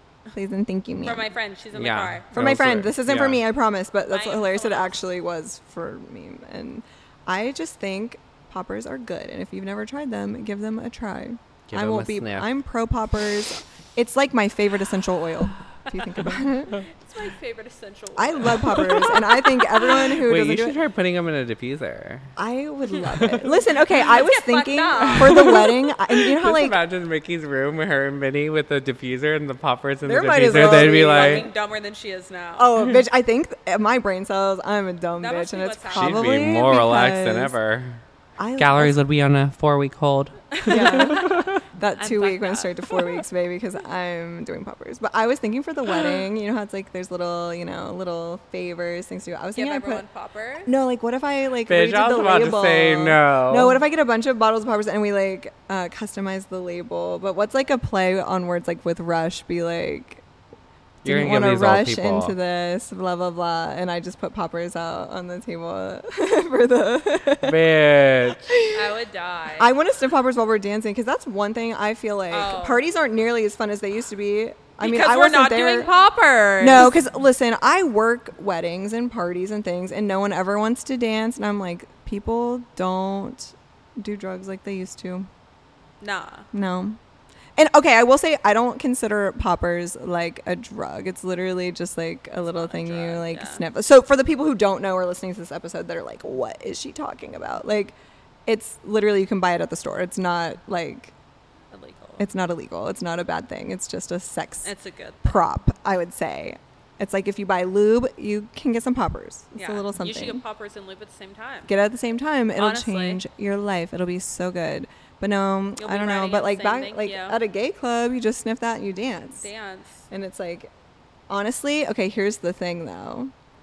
please, and thank you, ma'am. For my friend, she's in the Yeah. car. For my Also, friend. This isn't yeah. for me, I promise, but that's I am hilarious. It sorry. actually was for me. And I just think poppers are good. And if you've never tried them, give them a try. Give I 'em won't a be sniff. I'm pro poppers. It's like my favorite essential oil. If you think about it. It's my favorite essential. I oil. love poppers and I think everyone who Wait, you doesn't do should it try putting them in a diffuser. I would love it. Listen, okay, I was get fucked thinking up. for the wedding, I- and you know how Just like imagine Mickey's room, her and Minnie with the diffuser and the poppers and the There might as diffuser. well They'd be be fucking like, dumber than she is now. Oh, bitch! I think th- my brain cells. I'm a dumb That must bitch, be and it's what's she'd happening. probably be more relaxed than because ever. I Galleries would be on a four week hold. yeah. That two fucked week went up. straight to four weeks, baby, because I'm doing poppers. But I was thinking for the wedding, you know how it's like there's little, you know, little favors, things to do. I was Give thinking I everyone put. popper. No, like what if I like Bitch, redid I was the about to label? say no. No, what if I get a bunch of bottles of poppers and we like uh, customize the label? But what's like a play on words like with rush? Be like. You're Didn't gonna give want to these old rush people- into this, blah blah blah, and I just put poppers out on the table for the Bitch. I would die. I want to sniff poppers while we're dancing because that's one thing I feel like Oh. parties aren't nearly as fun as they used to be. I mean, because I we're wasn't not there. doing poppers. No, because listen, I work weddings and parties and things, and no one ever wants to dance. And I'm like, people don't do drugs like they used to. nah. No. And okay, I will say I don't consider poppers like a drug. It's literally just like a little thing you drug, like yeah. sniff. So for the people who don't know or listening to this episode, they're like, "What is she talking about?" Like, it's literally you can buy it at the store. It's not like Illegal. It's, it's not illegal. It's not a bad thing. It's just a sex a good. prop, I would say. It's like if you buy lube, you can get some poppers. It's yeah. a little You something. should get poppers and lube at the same time. get it at the same time. It'll Honestly. change your life. It'll be so good. But no, You'll I be don't know. riding But and like saying back, thank like you. at a gay club, you just sniff that and you dance. Dance. And it's like, honestly, okay. Here's the thing, though.